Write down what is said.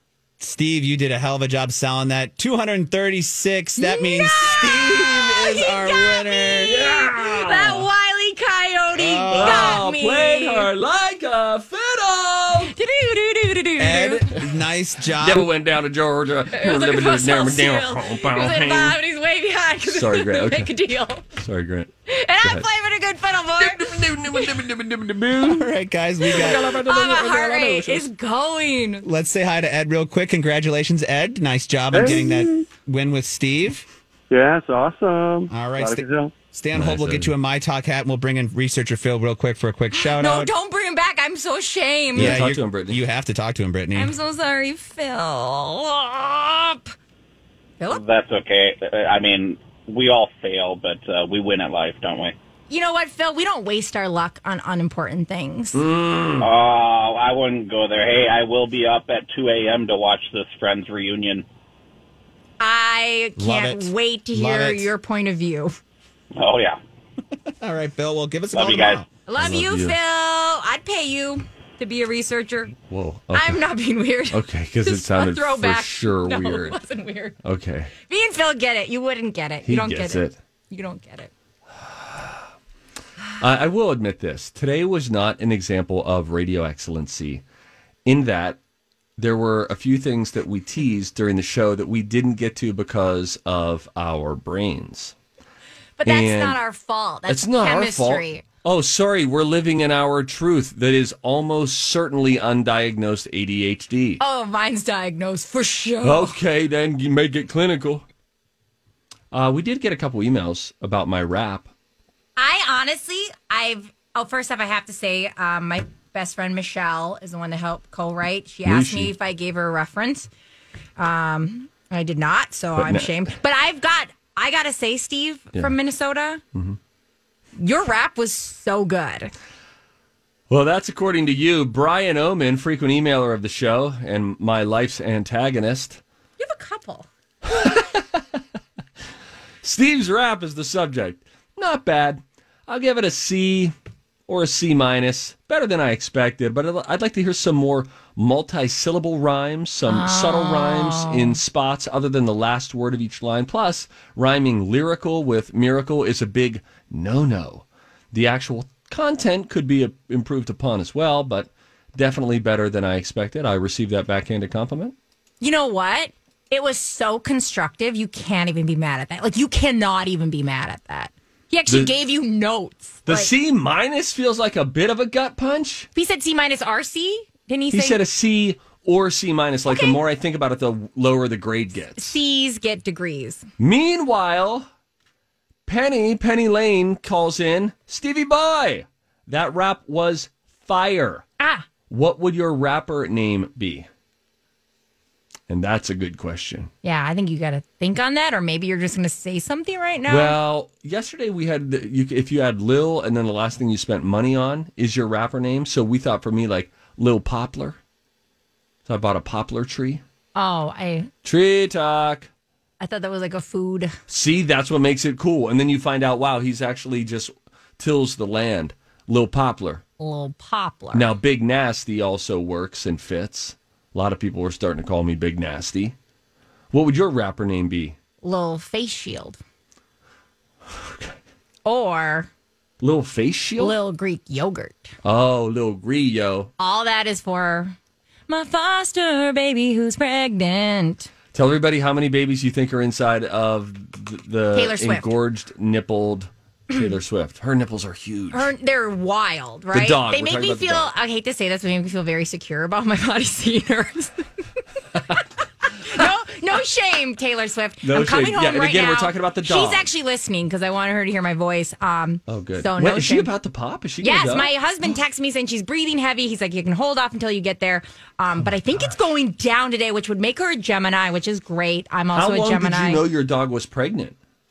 Steve, you did a hell of a job selling that. 236. That means Steve is our winner. That wily coyote Oh, got me. Played her like a fiddle. Ed, nice job. Never went down to Georgia. It was like a football seal. Down. He was at five and he's way behind because Sorry, Grant. Okay. make a deal. Sorry, Grant. And I'm playing a good fiddle, boy. All right, guys, we got. oh, my heart rate is going. Let's say hi to Ed real quick. Congratulations, Ed. Nice job on getting that win with Steve. Yeah, it's awesome. All right, Glad I stay, could help. hold. Nice, We'll get you a My Talk hat and we'll bring in researcher Phil real quick for a quick shout No, out. No, don't bring him back. I'm so ashamed. Yeah, talk you- to him, Brittany. You have to talk to him, Brittany. I'm so sorry, Phil. Philip? That's okay. I mean, we all fail, but uh, we win at life, don't we? You know what, Phil? We don't waste our luck on unimportant things. Mm. Oh, I wouldn't go there. Hey, I will be up at 2 a.m. to watch this Friends reunion. I can't wait to hear your point of view. Oh, yeah. All right, Bill. Well, give us a Love call you guys. tomorrow. Love, love you, you. Phil. I'd pay you to be a researcher. Whoa. Okay. I'm not being weird. Okay, because it Just a sounded for throwback. sure no, weird. it wasn't weird. Okay. Me and Phil get it. You wouldn't get it. He you don't gets get it. it. You don't get it. I, I will admit this. Today was not an example of radio excellency in that there were a few things that we teased during the show that we didn't get to because of our brains. But that's And not our fault. That's it's not chemistry. our fault. Oh, sorry. We're living in our truth that is almost certainly undiagnosed ADHD. Oh, mine's diagnosed for sure. Okay, then you make it clinical. Uh, we did get a couple emails about my rap. I honestly, I've. Oh, first off, I have to say, um, my best friend Michelle is the one to help co-write. She asked me if I gave her a reference. Um, I did not, so But I'm no- ashamed. But I've got. I gotta say, Steve Yeah. from Minnesota, Mhm. your rap was so good. Well, that's according to you, Brian Oman, frequent emailer of the show and my life's antagonist. You have a couple. Steve's rap is the subject. Not bad. I'll give it a C or a C minus. Better than I expected, but I'd like to hear some more multi-syllable rhymes, some subtle rhymes in spots other than the last word of each line. Plus, rhyming lyrical with miracle is a big no-no. The actual content could be uh, improved upon as well, but definitely better than I expected. I received that backhanded compliment. You know what? It was so constructive. You can't even be mad at that. Like you cannot even be mad at that. He actually The- gave you notes. The Like, C minus feels like a bit of a gut punch. He said C minus RC. Didn't he, He say said a C or C minus. Like the more I think about it, the lower the grade gets. C's get degrees? Meanwhile, Penny Penny Lane calls in Stevie Boy. That rap was fire. Ah, What would your rapper name be? And that's a good question. yeah. I think you got to think on that, or maybe you're just going to say something right now. Well, yesterday we had the, you, if you had Lil, and then the last thing you spent money on is your rapper name. So we thought for me like Lil Poplar. So I bought a poplar tree. Oh, I Tree talk. I thought that was like a food. See, that's what makes it cool. And then you find out, wow, he's actually just tills the land. Little Poplar. little poplar. Now, Big Nasty also works and fits. A lot of people were starting to call me Big Nasty. What would your rapper name be? Little face shield. Or Little Face Shield? little Greek yogurt. Oh, Lil Grillo. All that is for my foster baby who's pregnant. Tell everybody how many babies you think are inside of th- the engorged, nippled Taylor Swift. Her nipples are huge. Her, they're wild, right? dog. They We're make me the feel. I hate to say this, but they make me feel very secure about my body seeing hers. no, shame, Taylor Swift. No I'm coming shame. home Yeah, and right again, now. we're talking about the dog. She's actually listening because I wanted her to hear my voice. Um, Oh, good. So Wait, no is she about to pop? Is she? Yes, my husband texts me saying she's breathing heavy. He's like, you can hold off until you get there. Um, but I think it's going down today, which would make her a Gemini, which is great. I'm also How long a Gemini. did you know your dog was pregnant?